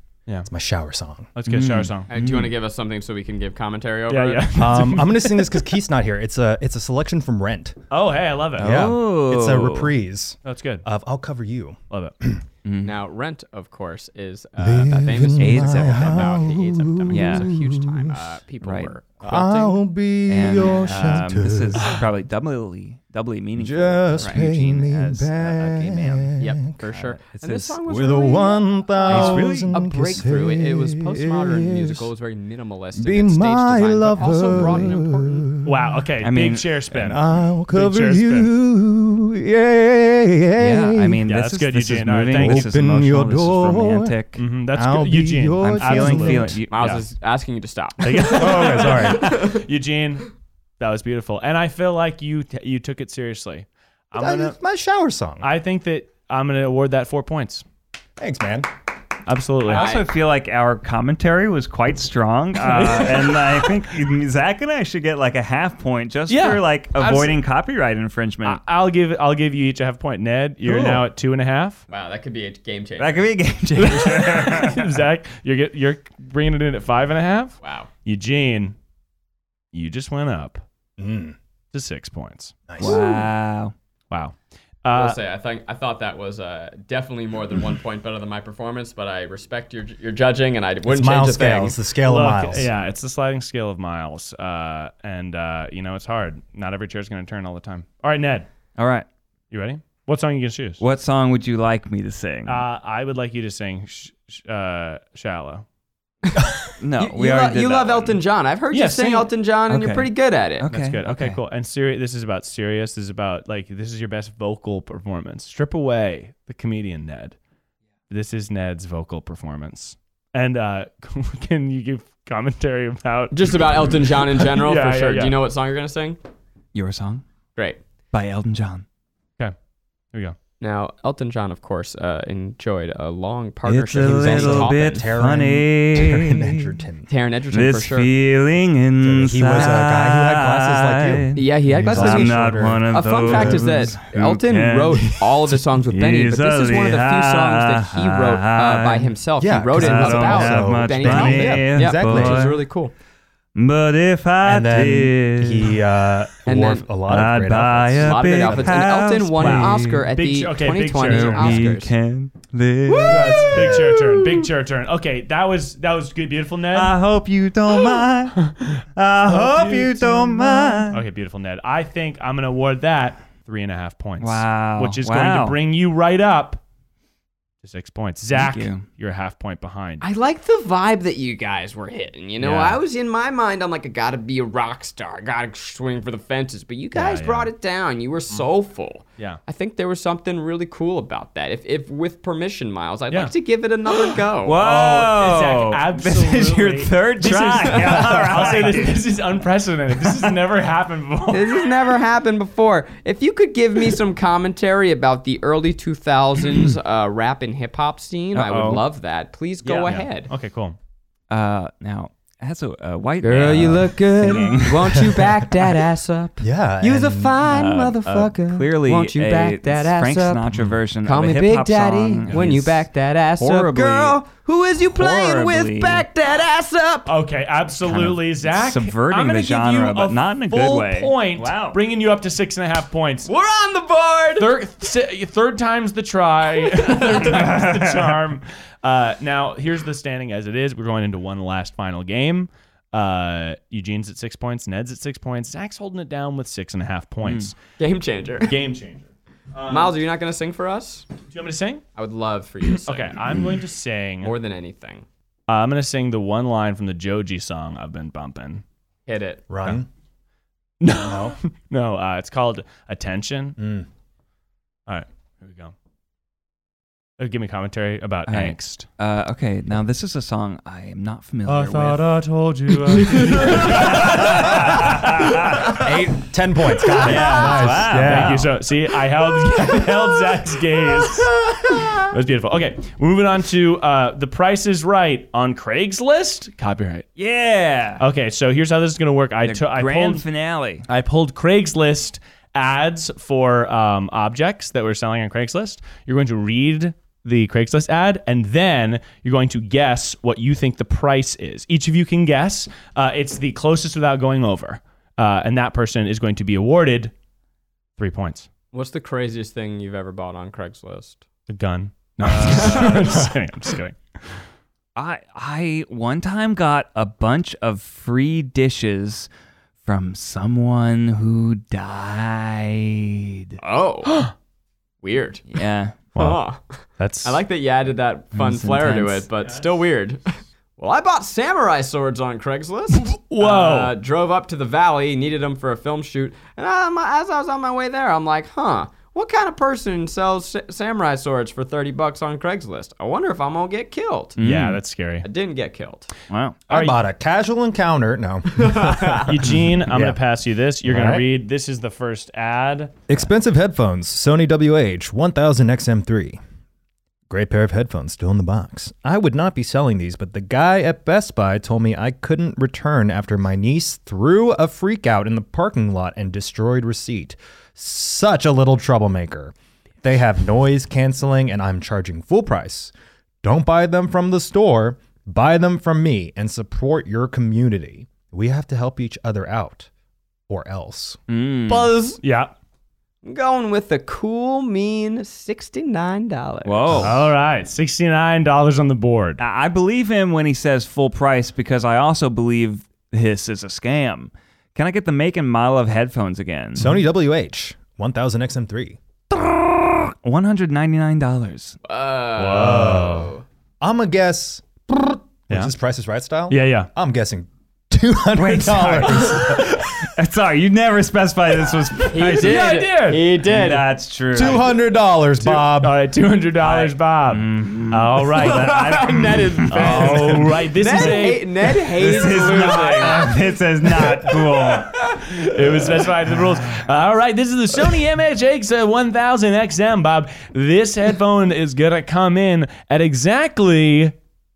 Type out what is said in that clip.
Yeah. It's my shower song. Let's get a shower Mm. song. Uh, Do you want to give us something so we can give commentary over Yeah, it? yeah. Um, I'm going to sing this because Keith's not here. It's a it's a selection from Rent. Oh, hey, I love it. Yeah. It's a Oh. reprise That's good. of "I'll Cover You." love it. Mm-hmm. Now, Rent, of course, is uh, that famous AIDS epidemic. The AIDS epidemic Yeah. was a huge time. Uh, people Right. were I'll quilting. be And your um, shelter. this is probably doubly doubly meaningful. Just for pay Eugene me as a- a gay man. back. Yep, for sure. It and this says, song was With a really uh, one thousand a breakthrough. It, it was postmodern musical. It was very minimalistic. Be in its stage my design, but also brought an important. lover. Wow. Okay. I mean, big chair spin. I'll cover chair you. Yeah. Yeah, I mean, Yeah, this that's is good, This is Eugene. All right, moving. Mm-hmm. this thank you. is Open emotional. your this is door. romantic. Mhm, that's I'll good. be Eugene. your I'm Absolute. feeling feeling. You, Miles Yeah. is asking you to stop. oh, okay, sorry. Eugene, that was beautiful, and I feel like you t- you took it seriously. I'm gonna. That's my shower song. I think that I'm gonna award that four points. Thanks, man. Absolutely. I also feel like our commentary was quite strong, uh, and I think Zach and I should get like a half point just Yeah, for like abs- avoiding copyright infringement. I- I'll give I'll give you each a half point. Ned, you're Cool. now at two and a half. Wow, that could be a game changer. that could be a game changer. Zach, you're get, you're bringing it in at five and a half. wow. Eugene, you just went up Mm, to six points. nice. wow. Wow. I Uh, will say, I think I thought that was uh, definitely more than one point better than my performance, but I respect your your judging, and I wouldn't It's change mile a thing. scales, the scale look, of miles. Yeah, it's the sliding scale of miles, uh, and uh, you know it's hard. Not every chair's going to turn all the time. All right, Ned, All right. you ready? What song are you going to choose? What song would you like me to sing? Uh, I would like you to sing sh- sh- uh, "Shallow." no, You, we you, already lo- did you that love one. Elton John. I've heard Yeah, you sing sing- Elton John, and you're Okay. pretty good at it. Okay. That's good. Okay, cool. And serious. This is about serious. This is about like this is your best vocal performance. Strip away the comedian Ned. This is Ned's vocal performance. And uh, can you give commentary about? Just about Elton John in general, Yeah, for yeah, sure. yeah. Do you know what song you're gonna sing? Your song? Great. by Elton John. Okay. Here we go. Now, Elton John, of course, uh, enjoyed a long It's partnership. a He was on little Top bit End. funny. Taron Edgerton. Taryn Edgerton This for sure. feeling inside. He was a guy who had glasses like you. yeah, he had He's glasses. I'm He's not shorter. one of a those. fun fact is that who Elton can- wrote all of his songs with Benny, but this is one of the few songs that he wrote uh, by himself. Yeah, he wrote it 'cause I about don't have about much Benny. money, Hill. yeah, yeah, exactly. which is really cool. But if I And then did, he uh, And wore then- a lot of I'd great buy A outfits. A lot of good big outfits. And house Elton won an party. Oscar at Big the ch- okay, big 2020 chair. we Oscars. can live. That's big chair turn. Big chair turn. Okay, that was that was good. Beautiful Ned. I hope you don't mind. I hope you don't mind. Okay, beautiful Ned. I think I'm gonna award that three and a half points. Wow. Which is going Wow. to bring you right up to six points. Zach, you. you. are a half point behind. I like the vibe that you guys were hitting. You know, Yeah. I was in my mind, I'm like, I gotta be a rock star, I gotta swing for the fences. But you guys yeah. Mm. brought it down. You were soulful. Yeah. I think there was something really cool about that. If, if with permission, Miles, I'd Yeah. like to give it another go. Whoa. Oh, Zach, absolutely. This is your third This is- try. I'll say this. This is unprecedented. This has never happened before. This has never happened before. If you could give me some commentary about the early 2000s uh, rap and hip hop scene, I Uh-oh. would love that. Please go Yeah. ahead. Okay, cool. Uh, now, as a uh, white Girl, man, you look good. singing. Won't you back that ass up? Yeah. You're the and- fine uh, uh, motherfucker. clearly, won't you a back that ass Frank up? Mm-hmm. Sinatra version Call of me a Big hip-hop Daddy song when you is- back that ass up. horribly- Girl, who is you playing horribly- with? Back that ass up. Okay, absolutely, Kind of Zach. subverting I'm gonna the give you genre, but a not in a good full way. Point, Wow. bringing you up to six and a half points. We're on the board. Third, si- third time's the try, third time's the charm. Uh, now, here's the standing as it is. We're going into one last final game. Uh, Eugene's at six points, Ned's at six points, Zach's holding it down with six and a half points. Hmm. Game changer. Game changer. Um, Miles, are you not going to sing for us? Do you want me to sing? I would love for you to sing. Okay, I'm going to sing. More than anything. I'm going to sing the one line from the Joji song I've been bumping. Hit it. Run. No, no, uh, it's called Attention. Mm. All right, here we go. Uh, give me commentary about All right. angst. Uh, okay, now this is a song I am not familiar I thought with. I told you. I- Eight, ten points. Got it. Nice. Wow. Thank you so. See, I held I held Zach's gaze. That was beautiful. Okay, moving on to uh, the Price is Right on Craigslist. Copyright. Yeah. Okay, so here's how this is gonna work. Oh, I took I grand pulled finale. I pulled Craigslist ads for um, objects that were selling on Craigslist. You're going to read the Craigslist ad, and then you're going to guess what you think the price is. Each of you can guess. Uh, it's the closest without going over, uh, and that person is going to be awarded three points. What's the craziest thing you've ever bought on Craigslist? A gun. No, I'm just kidding. I'm just kidding. I I one time got a bunch of free dishes from someone who died. Oh. Weird. Yeah. Wow. That's I like that you added that fun That's flair to intense. it, but still weird. Well, I bought samurai swords on Craigslist. Whoa. Uh, drove up to the valley, needed them for a film shoot, and I, my- as I was on my way there, I'm like, huh, what kind of person sells sa- samurai swords for 30 bucks on Craigslist? I wonder if I'm gonna get killed. Mm. yeah, that's scary. I didn't get killed. Wow. I bought a casual encounter. No. Eugene, I'm Yeah. gonna pass you this. You're All gonna right. read. This is the first ad. Expensive headphones, Sony WH-1000XM3. Great pair of headphones still in the box. I would not be selling these, but the guy at Best Buy told me I couldn't return after my niece threw a freak out in the parking lot and destroyed receipt. Such a little troublemaker. They have noise canceling and I'm charging full price. Don't buy them from the store, buy them from me and support your community. We have to help each other out or else. Hmm. Mm. Buzz. Yeah. I'm going with the cool, mean $69. Whoa. All right, sixty-nine dollars on the board. I I believe him when he says full price because I also believe this is a scam. Can I get the make and model of headphones again? Sony WH 1000XM3. one hundred ninety nine dollars. I'm going to guess, Yeah. is this Price is Right style? Yeah, yeah. I'm guessing $200. Sorry, you never specified this was. He did. I did. He did. That's true. $200, Bob. All right, two uh, hundred dollars, Bob. Mm-hmm. All right, Mm-hmm. Ned is all right. This Ned, is a hate, Ned hates This is losing. not. this is not cool. It was specified in the rules. All right, this is the Sony MHX 1000 XM, Bob. This headphone is going to come in at exactly